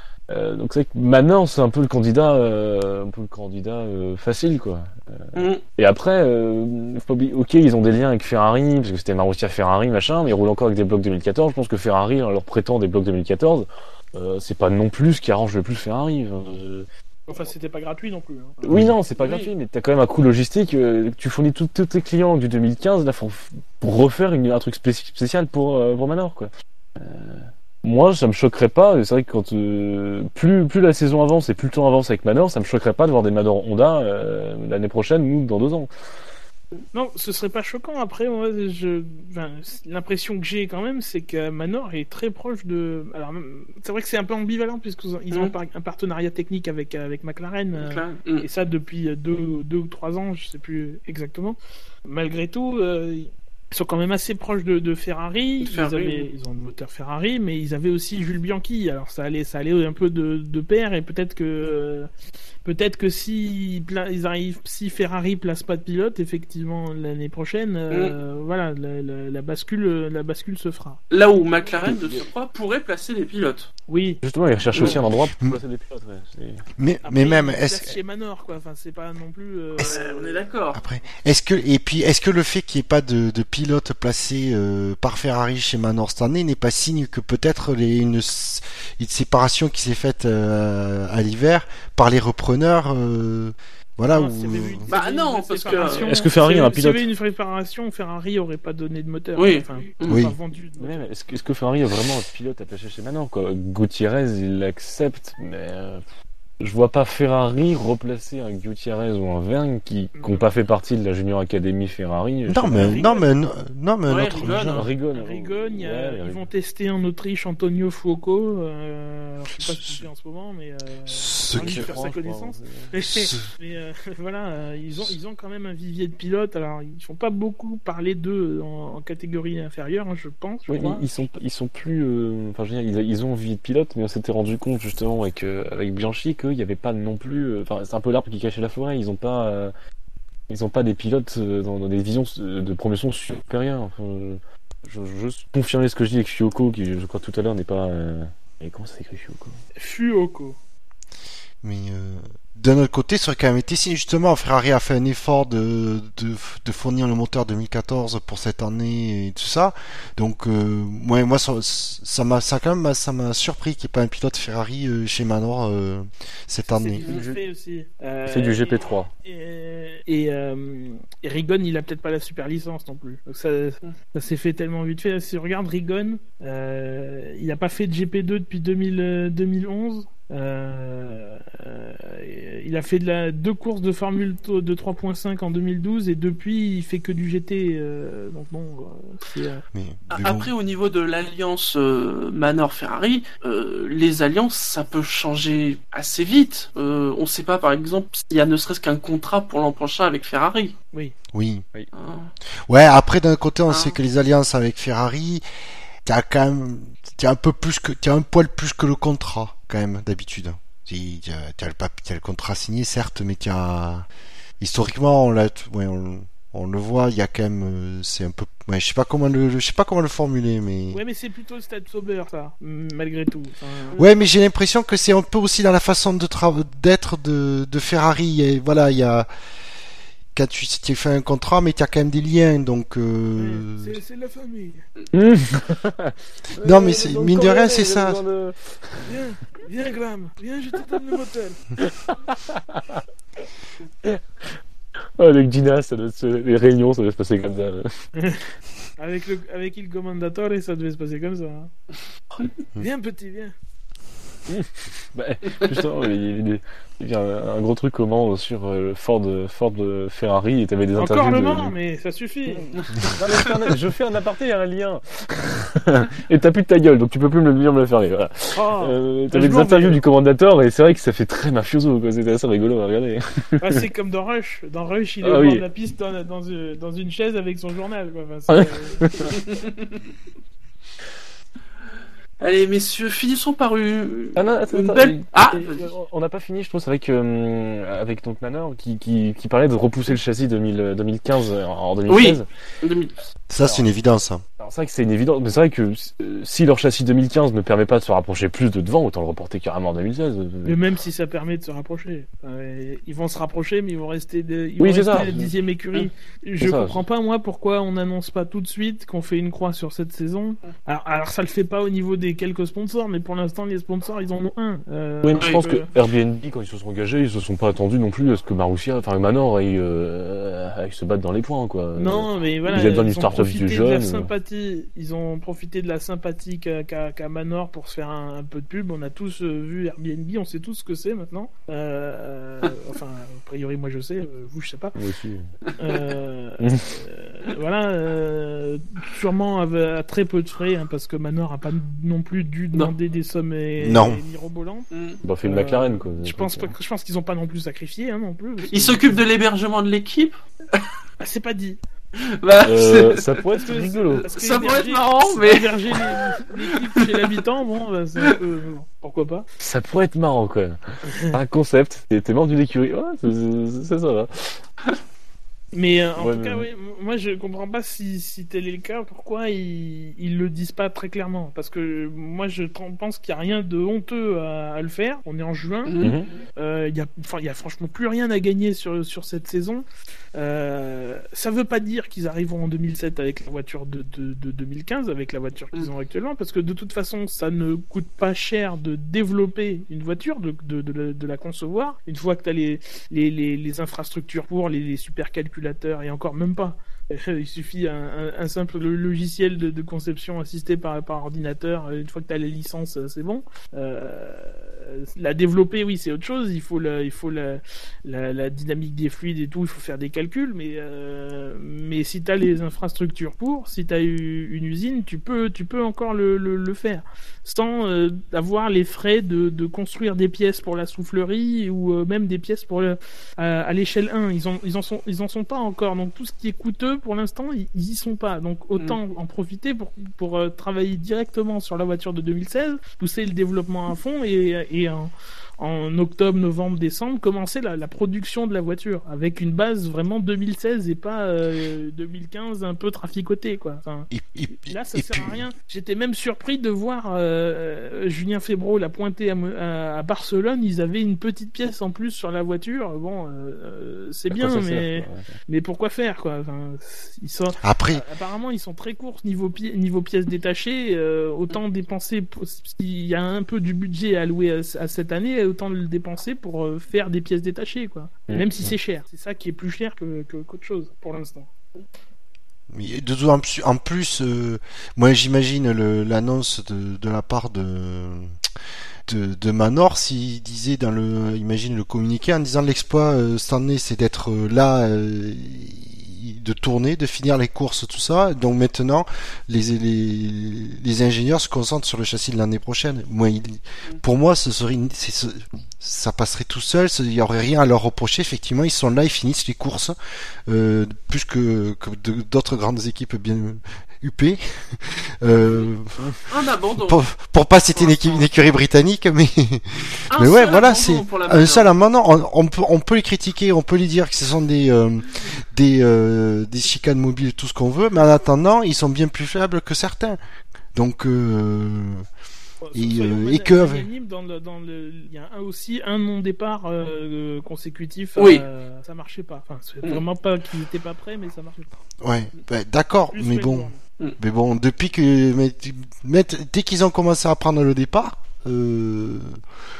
Euh, donc c'est que maintenant c'est un peu le candidat, euh, un peu le candidat euh, facile quoi. Mm. Et après, ok ils ont des liens avec Ferrari parce que c'était Marussia Ferrari machin, mais ils roulent encore avec des blocs 2014. Je pense que Ferrari leur prétend des blocs 2014. c'est pas non plus ce qui arrange le plus Ferrari. Enfin, c'était pas gratuit non plus. Hein. Oui, non, c'est pas gratuit, mais t'as quand même un coût logistique. tu fournis tous tes clients du 2015 là pour, pour refaire une, un truc spécial pour, pour Manor, quoi. Moi, ça me choquerait pas. C'est vrai que quand euh, plus plus la saison avance et plus le temps avance avec Manor, ça me choquerait pas de voir des Manor Honda euh, l'année prochaine ou dans deux ans. Non, ce serait pas choquant. Après, moi, je, enfin, l'impression que j'ai quand même, c'est que Manor est très proche de. Alors, c'est vrai que c'est un peu ambivalent puisqu'ils ont Mhm. un partenariat technique avec avec McLaren. euh, McLaren. Mm. Et ça depuis deux, deux ou trois ans, je sais plus exactement. Malgré tout, euh, ils sont quand même assez proches de, de Ferrari. Ferrari, ils, avaient- oui. ils ont le moteur Ferrari, mais ils avaient aussi Jules Bianchi. Alors ça allait, ça allait un peu de, de pair et peut-être que euh, peut-être que si ils arrivent, si Ferrari place pas de pilote, effectivement l'année prochaine, euh, voilà, la, la- la bascule, la bascule se fera. Là où McLaren, de surcroît, pourrait placer des pilotes. Oui. Justement, ils recherchent aussi un endroit pour Mm. placer des pilotes. ouais. Mais, Après, mais même, est-ce chez Manor, quoi. Enfin, c'est pas non plus. euh, Euh, on est d'accord? Après, est-ce que et puis est-ce que le fait qu'il n'y ait pas de, de pilote placé euh, par Ferrari chez Manor cette année n'est pas signe que peut-être une, séparation qui s'est faite euh, à l'hiver par les repreneurs, euh, voilà Non, où une- Bah non, parce que- Est-ce que Ferrari a un avait- S'il y pilote avait une préparation, Ferrari aurait pas donné de moteur. Oui. Enfin, Oui. pas vendu de Mais moteur. même, est-ce que, Ferrari a vraiment un pilote placer chez Manor quoi? Gutiérrez, il l'accepte, mais euh, je vois pas Ferrari replacer un Gutiérrez ou un Verne qui n'ont pas fait partie de la Junior Academy Ferrari. non mais non mais non, non, mais Ouais, notre Rigon, hein. Rigon. Rigon, y a- Ouais, ils Rigon. vont tester en Autriche Antonio Fuoco. Euh, je sais pas ce qu'il fait en ce moment, mais euh, Ce qui- faire sa connaissance. Mais euh, voilà, euh, ils ont ils ont quand même un vivier de pilotes. Alors ils font pas beaucoup parler d'eux en, en catégorie inférieure, hein, je pense. Je Oui, mais crois. ils sont ils sont plus euh, enfin je veux dire, ils, ils ont vie de pilote mais on s'était rendu compte justement avec euh, avec Bianchi qu'il n'y avait pas non plus euh, enfin c'est un peu l'arbre qui cachait la forêt ils ont pas euh, ils ont pas des pilotes dans, dans des visions de promotion supérieure enfin, je, je, juste confirmer ce que je dis avec Fioko qui je crois tout à l'heure n'est pas euh... et comment ça s'écrit Fioko Fuoco. Mais euh, d'un autre côté, ça aurait quand même été si justement Ferrari a fait un effort de, de, de fournir le moteur 2014 pour cette année et tout ça. Donc, euh, moi, moi, ça, ça m'a, ça quand même, ça m'a surpris qu'il n'y ait pas un pilote Ferrari euh, chez Manor euh, cette année. bien fait aussi. Euh, c'est du GP3 Et, et, euh, et Rigon, il a peut-être pas la super licence non plus. Donc ça, ça s'est fait tellement vite fait. Si on regarde Rigon, euh, il a pas fait de GP2 depuis 2000, euh, 2011. Euh, euh, il a fait de la, deux courses de Formule de 3.5 en 2012 et depuis il fait que du GT. euh, donc bon, Mais. Après, au niveau de l'alliance euh, Manor-Ferrari, euh, les alliances, ça peut changer assez vite. Euh, on sait pas, par exemple, s'il y a ne serait-ce qu'un contrat pour l'an prochain avec Ferrari. oui. hein. Ouais, après d'un côté, on Ah. sait que les alliances avec Ferrari, t'as quand même, t'as un peu plus que, un poil plus que le contrat, quand même, d'habitude. T'as t'as le contrat signé, certes, mais historiquement, on l'a, ouais, on, on le voit, il y a quand même, euh, c'est un peu, ouais, je sais pas comment le, je sais pas comment le formuler, mais. ouais, mais c'est plutôt le stade Sauber ça, malgré tout. Enfin, Ouais, mais j'ai l'impression que c'est un peu aussi dans la façon de d'être de, de Ferrari. Et voilà, il y a quand tu, tu fais un contrat, mais tu as quand même des liens, donc. euh, c'est- la famille. Non, mais c'est- mine de rien, c'est ça. Viens, viens Graham, viens, je te donne le motel. Oh, avec Gina ça doit se- les réunions ça doit se passer comme ça Avec, le, avec il commendatore, ça devait se passer comme ça. hein. viens petit, viens. Bah, justement, il y a- un, gros truc comment sur euh, Ford, Ford euh, Ferrari et t'avais des Encore interviews le de- Mans, mais ça suffit. Non, mais je, fais un, je fais un aparté, il y a un lien. et t'as plus de ta gueule, donc tu peux plus me le dire me le fermer. Voilà. Oh, Euh, t'avais des interviews du commandateur et c'est vrai que ça fait très mafioso, quoi. C'était assez rigolo à regarder. ah, c'est comme dans Rush. Dans Rush, il est Ah au oui. bord de la piste dans, dans, une- dans une chaise avec son journal. Quoi. Enfin, Allez, messieurs, finissons par une, Ah non, attends, une belle... Ah on n'a pas fini, je pense, avec euh, avec donc Manor qui, qui, qui parlait de repousser le châssis 2000, 2015 en 2016. 2000. Ça, c'est une évidence. Alors c'est vrai que c'est une évidence, mais c'est vrai que euh, si leur châssis 2015 ne permet pas de se rapprocher plus de devant, autant le reporter carrément en 2016. euh, Mais même si ça permet de se rapprocher. Euh, ils vont se rapprocher, mais ils vont rester, de, ils Oui, vont rester la dixième écurie. Je C'est ça. comprends pas, moi, pourquoi on n'annonce pas tout de suite qu'on fait une croix sur cette saison. Alors, alors, ça le fait pas au niveau des quelques sponsors, mais pour l'instant, les sponsors, ils en ont un. Euh, Oui, mais je pense euh, que Airbnb, quand ils se sont engagés, ils se sont pas attendus non plus à ce que Marussia, enfin Manor, aille, euh, se battre dans les points, quoi. Non, mais voilà, ils avaient besoin ont start-up du de la jeune. Ils ont profité de la sympathie qu'a Manor pour se faire un, un peu de pub. On a tous euh, vu Airbnb, on sait tous ce que c'est maintenant. Euh, euh, enfin, a priori, moi je sais, euh, vous je sais pas. Moi aussi. Euh, euh, voilà, euh, sûrement à, très peu de frais, hein, parce que Manor a pas non plus dû demander des sommes et, Non. et mirobolantes. Mm. Bah, fait une McLaren, quoi. Je pense pas, je pense qu'ils ont pas non plus sacrifié, hein, non plus. Il s'occupe de l'hébergement de l'équipe? Ah, c'est pas dit. Bah, Euh, ça pourrait être rigolo. Ça pourrait être marrant, mais- héberger chez l'habitant, bon, bah, c'est un peu- pourquoi pas. Ça pourrait être marrant, quand même. Un concept. T'es t'es membre d'une écurie. Ouais, c'est- c'est ça, là. Mais euh, en Ouais, tout mais- cas, oui, m- moi je comprends pas si, si tel est le cas, pourquoi ils, ils le disent pas très clairement. Parce que moi je pense qu'il y a rien de honteux à, à le faire. On est en juin, Mm. Mhm. euh, il y a, enfin, il y a franchement plus rien à gagner sur, sur cette saison. Euh, ça veut pas dire qu'ils arriveront en 2007 avec la voiture de, de, de 2015, avec la voiture qu'ils ont actuellement, parce que de toute façon, ça ne coûte pas cher de développer une voiture, de, de, de, la- de la concevoir. Une fois que tu as les, les, les, les infrastructures pour, les, les supercalculateurs, et encore même pas. Euh, Il suffit un, simple logiciel de, conception assisté par, ordinateur. Une fois que tu as les licences, c'est bon. Euh, la développer, oui, c'est autre chose. Il faut, la, il faut la, la, la dynamique des fluides et tout. Il faut faire des calculs. Mais, euh, mais si tu as les infrastructures pour, si tu as une usine, tu peux, tu peux encore le, le, le faire sans euh, avoir les frais de, de construire des pièces pour la soufflerie ou euh, même des pièces pour le, à, l'échelle 1. Ils, ont, ils, en sont, ils en sont pas encore. Donc tout ce qui est coûteux pour l'instant, ils, ils y sont pas. Donc autant en profiter pour, pour euh, travailler directement sur la voiture de 2016, pousser le développement à fond et, et en, en octobre, novembre, décembre, commencer la, la production de la voiture avec une base vraiment 2016 et pas euh, 2015 un peu traficoté quoi. Enfin, Et, et- Là, ça et sert à rien. J'étais même surpris de voir euh, Julien Febro la pointer à, Barcelone. Ils avaient une petite pièce en plus sur la voiture. Bon, euh, euh, c'est bien, sert, mais quoi, ouais. mais pourquoi faire quoi? Enfin, Ils sont Après, apparemment ils sont très courts niveau pi- niveau pièces détachées. euh, autant dépenser qu'il y a un peu du budget alloué à, à cette année, autant le dépenser pour euh, faire des pièces détachées quoi. Mm. Même si c'est cher, c'est ça qui est plus cher que que- qu'autre chose pour l'instant. Mais de tout en plus, en plus, euh, moi j'imagine le- l'annonce de, de la part de, de, de Manor s'il disait dans le, imagine le communiqué en disant l'exploit euh, cette année c'est d'être euh, là, euh, de tourner, de finir les courses, tout ça. Donc maintenant, les, les, les ingénieurs se concentrent sur le châssis de l'année prochaine. Pour moi, ce serait, ça passerait tout seul, il y aurait rien à leur reprocher. Effectivement, ils sont là, ils finissent les courses, euh, plus que, que d'autres grandes équipes bien huppées. Euh, un abandon. pour, pour pas citer une, écurie britannique, mais Un mais ouais, seul voilà, abandon c'est un seul amendement. On, on peut, on peut les critiquer, on peut les dire que ce sont des, euh, des, euh, des chicanes mobiles, tout ce qu'on veut, mais en attendant, ils sont bien plus faibles que certains. Donc, euh, Et, euh, que- magnanimes, dans le, dans le, il y a un, aussi un non départ euh, consécutif. Oui. euh, ça marchait pas. Enfin, c'est Mm. vraiment pas qu'ils étaient pas prêts, mais ça marchait pas. ouais, bah, d'accord, mais bon, Melbourne. mais bon, depuis que, mais dès qu'ils ont commencé à prendre le départ, euh,